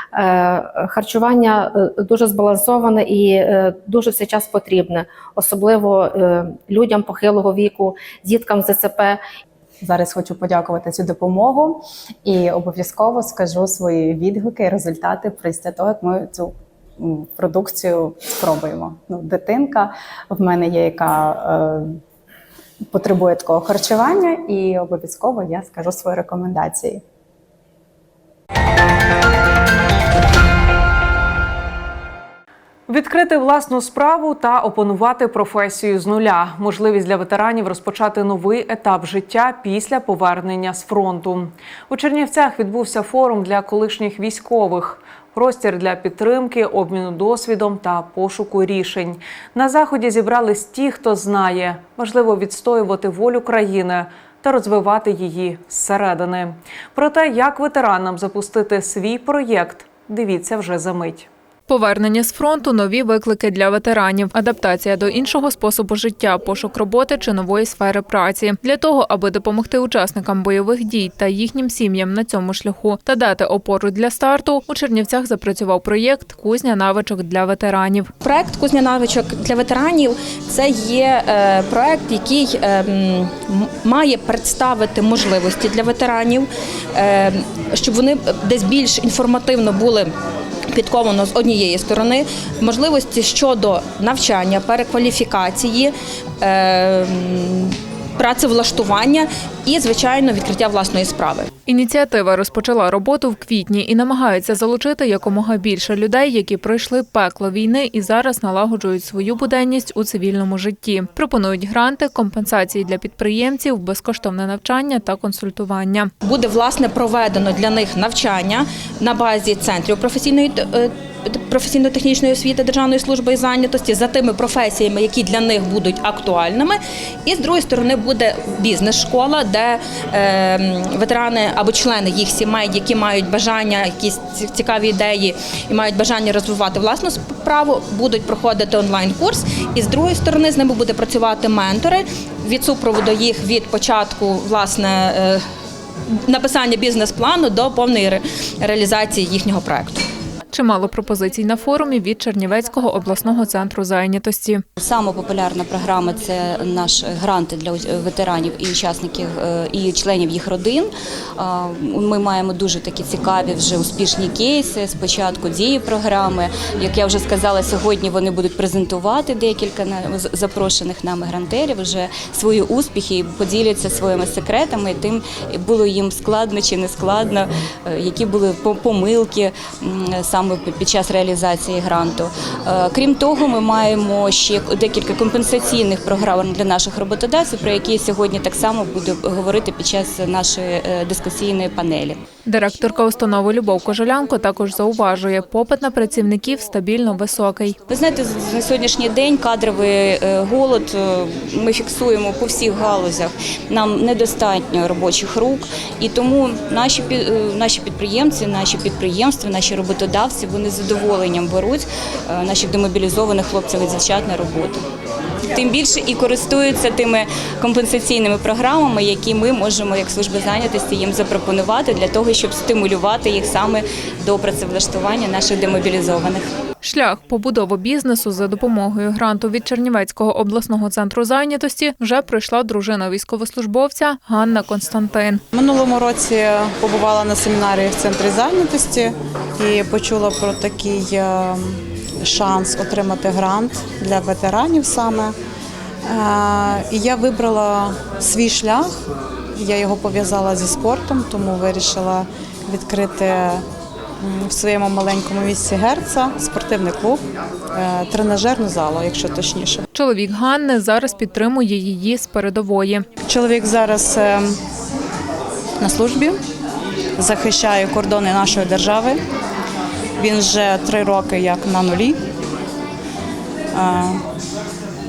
харчування е, дуже збалансоване і е, дуже все час потрібне, особливо е, людям похилого віку, діткам з ДЦП. Зараз хочу подякувати цю допомогу і обов'язково скажу свої відгуки результати після того, як ми цю продукцію спробуємо. Ну, дитинка в мене є, яка е, потребує такого харчування, і обов'язково я скажу свої рекомендації. Відкрити власну справу та опанувати професію з нуля. Можливість для ветеранів розпочати новий етап життя після повернення з фронту. У Чернівцях відбувся форум для колишніх військових. Простір для підтримки, обміну досвідом та пошуку рішень. На заході зібрались ті, хто знає, важливо відстоювати волю країни та розвивати її зсередини. Про те, як ветеранам запустити свій проєкт, дивіться вже за мить. Повернення з фронту, нові виклики для ветеранів, адаптація до іншого способу життя, пошук роботи чи нової сфери праці для того, аби допомогти учасникам бойових дій та їхнім сім'ям на цьому шляху та дати опору для старту. У Чернівцях запрацював проєкт Кузня навичок для ветеранів. Проект Кузня навичок для ветеранів це є е, проект, який е, має представити можливості для ветеранів, е, щоб вони десь більш інформативно були. Підковано з однієї сторони можливості щодо навчання, перекваліфікації, е, працевлаштування і, звичайно, відкриття власної справи. Ініціатива розпочала роботу в квітні і намагається залучити якомога більше людей, які пройшли пекло війни і зараз налагоджують свою буденність у цивільному житті. Пропонують гранти, компенсації для підприємців, безкоштовне навчання та консультування. буде власне проведено для них навчання на базі центрів професійної е, професійно-технічної освіти Державної служби зайнятості за тими професіями, які для них будуть актуальними. І з другої сторони буде бізнес-школа, де е, ветерани або члени їх сімей, які мають бажання, якісь ці- цікаві ідеї і мають бажання розвивати власну справу, будуть проходити онлайн-курс. І з другої сторони з ними буде працювати ментори від супроводу їх від початку власне. е, написання бізнес-плану до повної ре- реалізації їхнього проекту. Чимало пропозицій на форумі від Чернівецького обласного центру зайнятості. Саме популярна програма це наш гранти для ветеранів і учасників е, і членів їх родин. Ми маємо дуже такі цікаві вже успішні кейси. Спочатку дії програми. Як я вже сказала, сьогодні вони будуть презентувати декілька запрошених нами грантерів вже свої успіхи і поділяться своїми секретами. Тим було їм складно чи не складно, е, які були по- помилки м, саме під час реалізації гранту. Е, Крім того, ми маємо ще декілька компенсаційних програм для наших роботодавців, про які сьогодні так само буду говорити під час нашої е, дискусійної панелі. Директорка установи Любов Кожелянко також зауважує, попит на працівників стабільно високий. Ви знаєте, на сьогоднішній день кадровий е, голод е, ми фіксуємо по всіх галузях. Нам недостатньо робочих рук, і тому наші е, наші підприємці, наші підприємства, наші роботодавці вони задоволенням беруть наших демобілізованих хлопців і дівчат на роботу. Тим більше і користуються тими компенсаційними програмами, які ми можемо як служба зайнятості їм запропонувати для того, щоб стимулювати їх саме до працевлаштування наших демобілізованих. Шлях побудови бізнесу за допомогою гранту від Чернівецького обласного центру зайнятості вже пройшла дружина військовослужбовця Ганна Константин. Минулому році побувала на семінарі в центрі зайнятості і почула про такий е, шанс отримати грант для ветеранів саме. Е, І я вибрала свій шлях. Я його пов'язала зі спортом, тому вирішила відкрити в своєму маленькому місці герца спортивний клуб, е, тренажерну залу, якщо точніше. Чоловік Ганни зараз підтримує її з передової. Чоловік зараз е, на службі, захищає кордони нашої держави. Він вже три роки як на нулі.